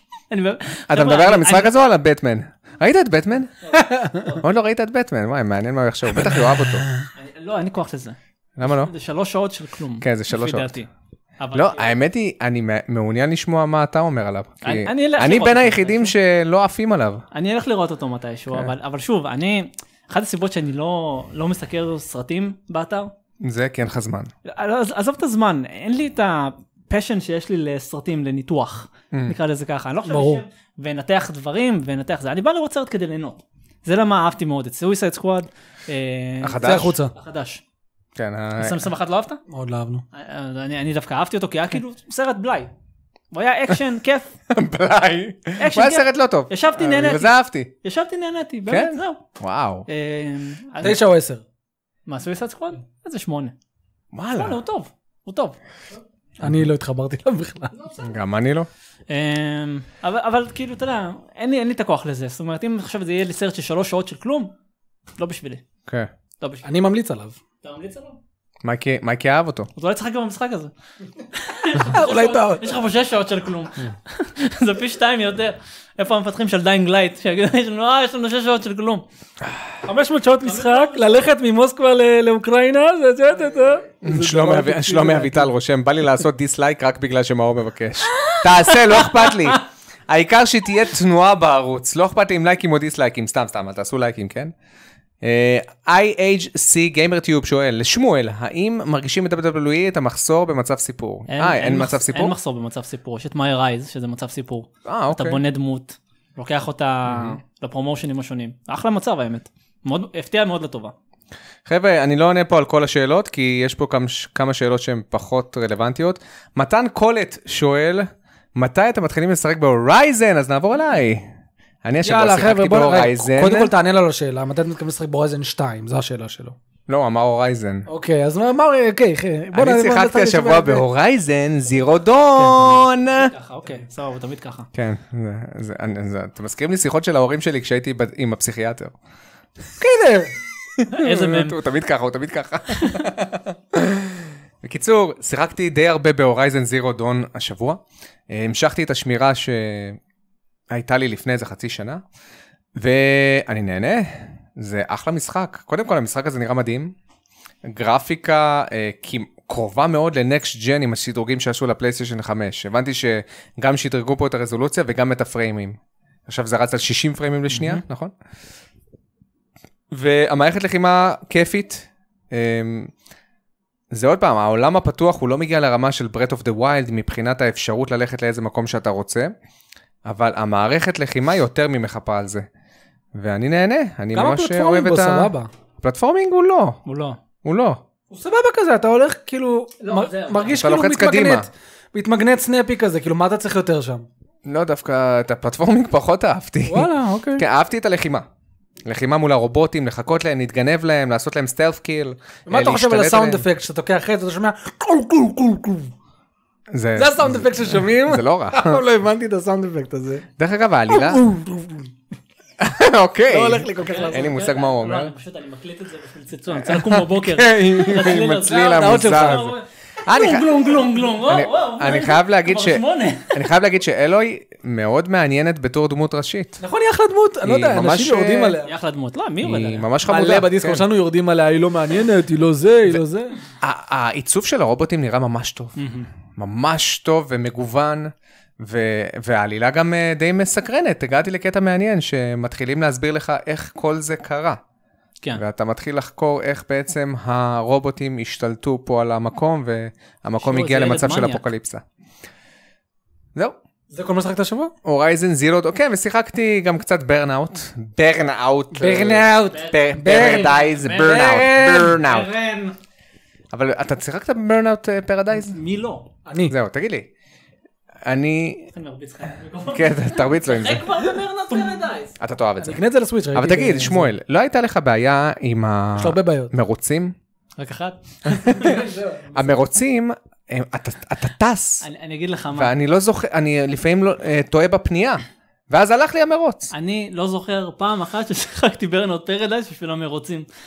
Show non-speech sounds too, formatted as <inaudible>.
אני באמת- אתה חבר'ה, מדבר על אני- המשחק אני- הזה או על הבטמן? ראית את <laughs> בטמן? עוד לא ראית את בטמן, וואי, מעניין מה הוא יחשוב, בטח יאהב אותו. אני- לא, אין לי כוח לזה. למה לא? זה שלוש שעות של כלום. כן, זה שלוש לפי שעות. דעתי. אבל- לא, האמת היא, אני מע- מעוניין לשמוע מה אתה אומר עליו. כי אני- אני אלך אני לראות בין אותו היחידים שלא עפים עליו. אני אלך לראות אותו מתישהו, כן. אבל, אבל שוב, אני, אחת הסיבות שאני לא, לא מסקר סרטים באתר, זה כי אין לך זמן. לא, אז- עזוב את הזמן, אין לי את הפשן שיש לי לסרטים, לניתוח, Mm. נקרא לזה ככה, אני לא חושב ברור. שאני אשב ואנתח דברים ואנתח זה, אני בא לראות סרט כדי ליהנות. זה למה אהבתי מאוד את סוויסייד סקוואד. החדש? צא החוצה. החדש. כן, ה- <laughs> 2021 לא אהבת? מאוד לא אהבנו. אה, אני אני דווקא אהבתי אותו כי היה כן. כאילו סרט בלאי. הוא היה אקשן, כיף, בליי. אקשן, הוא היה כיף. סרט לא טוב. ישבתי, אה, נהניתי. בגלל זה אהבתי. ישבתי נהניתי, באמת, כן? זהו. וואו. אה, אז- תשע או עשר. מה, סוויסד סקוואד? איזה שמונה. וואלה. שמונה, לא, הוא טוב, הוא טוב. אני לא התחברתי אליו בכלל. גם אני לא. אמ, אבל, אבל כאילו, אתה יודע, אין לי, אין לי את הכוח לזה. זאת אומרת, אם עכשיו זה יהיה לי סרט של שלוש שעות של כלום, לא בשבילי. כן. לא בשבילי. אני ממליץ עליו. אתה ממליץ עליו? מייקי- מייקי אהב אותו. אז אולי תשחק גם במשחק <laughs> הזה. אולי טעות. יש לך פה שש שעות של כלום. <laughs> זה פי שתיים יותר. איפה המפתחים של דיינג לייט? שיגידו, "יש לנו- אה, יש לנו שש שעות של כלום. 500 שעות משחק, ללכת ממוסקבה ל- לאוקראינה, זה- זה זה זה. זה שלומי דבר אבי- אפקטיבי. שלומי אביטל רושם, בא לי לעשות דיסלייק רק בגלל שמאור <laughs> מבקש. תעשה, לא אכפת לי. העיקר שתהיה תנועה בערוץ, לא אכפת לי אם לייקים או דיסלייקים, סתם סתם, אל תעשו לייקים, כן? אה, IHC GamerTube שואל, שמואל, האם מרגישים ב-WWE את המחסור במצב סיפור? אה, אין מחס- מצב סיפור? אין מחסור במצב סיפור. יש את מייר רייז, שזה מצב סיפור. אה, אתה אוקיי. בונה דמות, לוקח אותה לפרומושנים השונים. אחלה מצב האמת. מאוד- הפתיע מאוד לטובה. חבר'ה, אני לא עונה פה על כל השאלות, כי יש פה כמה, ש- כמה שאלות שהן פחות רלוונטיות. מתן קולט שואל, מתי אתם מתחילים לשחק בהורייזן? אז נעבור אליי. אני השבוע יאללה חבר'ה שיחקתי בוא נראה, בהורייזן. קודם כל תענה לו לשאלה, מתי אתה מתכוון לשחק בהורייזן 2, זו השאלה שלו. לא, הוא אמר הורייזן. אוקיי, אז מה, מה- אוקיי, אחי, בוא נ- אני בוא נתחיל שיחקתי לתשובה השבוע את זה. כן, בהורייזן, זירו דון. ככה, אוקיי, סבבה, תמיד ככה. כן, זה- זה- אני- זה- אתם מזכירים לי שיחות של ההורים שלי כשהייתי ב- עם הפסיכיאטר. הנה, איזה מהם. הוא אה, תמיד ככה, הוא תמיד ככה. בקיצור, שיחקתי די הרבה בהורייזן זירו דון השבוע. אה, המשכתי את השמירה שהייתה לי לפני איזה חצי שנה, ואני נהנה, זה אחלה משחק. קודם כל, המשחק הזה נראה מדהים. גרפיקה אה, כמ- קרובה מאוד לנקסט ג'ן עם השדרוגים שעשו לפלייסטיישן 5. הבנתי שגם שדרגו פה את הרזולוציה וגם את הפריימים. עכשיו זה רץ על 60 פריימים לשנייה, נכון? והמערכת לחימה כיפית. אמ, זה עוד פעם, העולם הפתוח הוא לא מגיע לרמה של ברט אוף דה ויילד מבחינת האפשרות ללכת לאיזה מקום שאתה רוצה, אבל המערכת לחימה יותר ממחפה על זה. ואני נהנה, אני גם ממש אוהב הפלטפורמים את בו ה... סבבה. פלטפורמינג הוא לא, <coughs> הוא לא. הוא לא. הוא סבבה כזה, אתה הולך כאילו, לא, מ- זהו. מרגיש אתה כאילו לוחץ קדימה. מתמגנט, מתמגנט סנאפי כזה, כאילו מה אתה צריך יותר <laughs> שם? לא, דווקא את הפלטפורמינג <laughs> פחות אהבתי. וואלה, אוקיי. כן, אהבתי את הלחימה. לחימה מול הרובוטים, לחכות להם, להתגנב להם, לעשות להם סטלף קיל. מה אה, אתה חושב על להשתלט הסאונד עליהם. אפקט שאתה לוקח את זה, אתה שומע קול קול קול קול. זה- זה הסאונד אפקט ששומעים? <laughs> כן. <laughs> זה לא רע. אף פעם לא הבנתי את הסאונד אפקט הזה. דרך אגב, העלילה... <laughs> אוקיי. לא הולך לי כל כך לעזור. אין לי מושג מה הוא לא, אומר. כן, אני פשוט, אני מקליט את זה בשביל צלצול, אני רוצה לקום בבוקר. <laughs> עם לצליל עם הזה. הצליל המוזר אה, הזה. אה, אני גלום, ח- גלום, גלום, גלום, וואו, אני- וואו. אני וואו, חייב להגיד כבר ש- שמונה. אני חייב להגיד שאלוי מאוד מעניינת בתור דמות ראשית. נכון, היא אחלה דמות, אני לא היא יודע, ממש, אנשים יורדים אה, עליה. היא אחלה דמות. לא, מי יורד היא עליה? ממש חמודה. מלא בדיסקורד כן. שלנו יורדים עליה, היא לא מעניינת, היא לא זה, היא לא זה. ה- העיצוב של הרובוטים נראה ממש טוב. ממש טוב ומגוון, ו- והעלילה גם אה, די מסקרנת. הגעתי לקטע מעניין שמתחילים להסביר לך איך כל זה קרה. כן. ואתה מתחיל לחקור איך בעצם הרובוטים השתלטו פה על המקום, והמקום שיעור, הגיע זה ילד למצב של מניאק. אפוקליפסה. זהו. זה כל מה שחקת השבוע? הורייזן זירו, אוקיי, ושיחקתי גם קצת ברנאוט. ברנאוט. ברנאוט. פרדייז, ברנאוט. ברנאוט. קרן. אבל אתה שיחקת ברנאוט פרדייז? מי לא? אני. זהו, תגיד לי. אני... אני מרביץ לך. במיקרופון. <laughs> כן, תרביץ לו עם זה. זה כבר בברנרד פרדייז. אתה תאהב את אני זה. אקנה את זה לסוויץ'. אבל ראיתי את תגיד, זה. שמואל, לא הייתה לך בעיה עם יש לו הרבה בעיות. המרוצים? רק אחת? המרוצים, הם- אתה אתה טס, אני אני אגיד לך מה. ואני לא זוכר, אני לפעמים לא- אה, טועה בפנייה, ואז הלך לי המרוץ. אני לא זוכר פעם אחת ששיחקתי ברנרד פרדייז בשביל המרוצים.